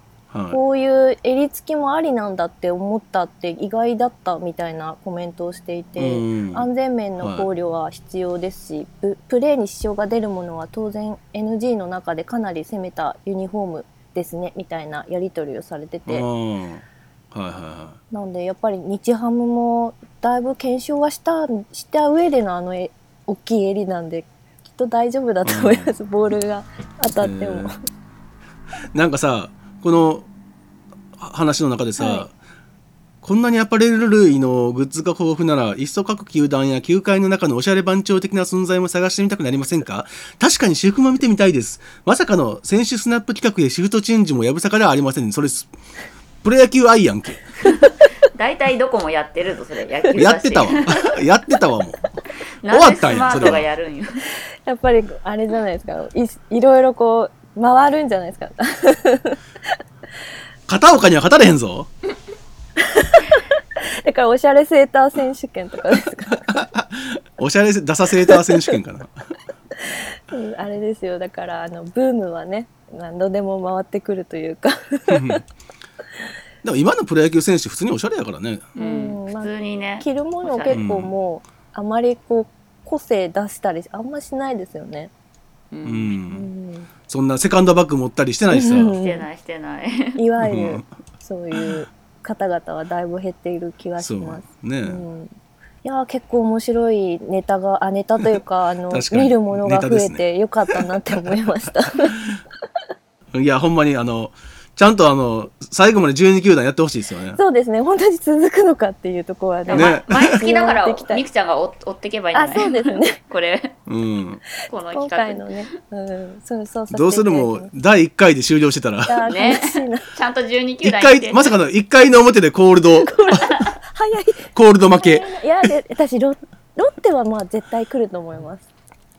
こういう襟付きもありなんだって思ったって意外だったみたいなコメントをしていい、て、うん安全面の考慮は必要ですし、ププレーに支障が出るものは当然 NG の中でかなり攻めたユニフォームですねみたいなやり取りをされてあーて、はいはいはなんでやっぱり日ハムもだいぶ検証はしたした上でのあのえ大きい襟なんできっと大丈夫だと思います、ボールが当たっいても。えーなんかさこのは話の中でさ、こんなにアパレル類のグッズが豊富なら、いっそ各球団や球界の中のおしゃれ番長的な存在も探してみたくなりませんか確かに私服も見てみたいです。まさかの選手スナップ企画へシフトチェンジもやぶさかではありません。それす、プロ野球愛やんけ。大体どこもやってるぞ、それ。野球だしやってたわ。 やってたわ、もう。なん終わでっスたんやマーそトれはがやるんよ。やっぱりあれじゃないですかいいろいろこう回るんじゃないですか片岡には勝たれへんぞ。だからおしゃれセーター選手権とかです か、おしゃれダサセーター選手権かな。うんあれですよだからあのブームはね何度でも回ってくるというかでも今のプロ野球選手、普通におしゃれやからね。Mm. うん、普通にね。着るものを結構もうあまりこう個性出したりあんましないですよね、ううんん。うんそんなセカンドバッグ持ったりしてないしさ。うんしてないしてない。いわゆうるんそういう方々はだいぶ減っている気がしそうます。ね、うんいやー結構面白いネタがあネタという かあの確かに見るものがネタ増ですえねてよかったなって思いました。いやほんまにあのちゃんとあの最後まで12球団やってほしいですよねそうですね本当に続くのかっていうところはね。ねま毎月だかやらっていきたいみくちゃんが追追ってけばいいんじゃあないそうですねこれうんこの今回企画のね、うん、そうそうどうするも第1回で終了してたらあねね、悲しいなちゃんと12球1団行って回まさかの1回の表でコールド早い。コールド負けいやで私ロロッテはまあ絶対来ると思います。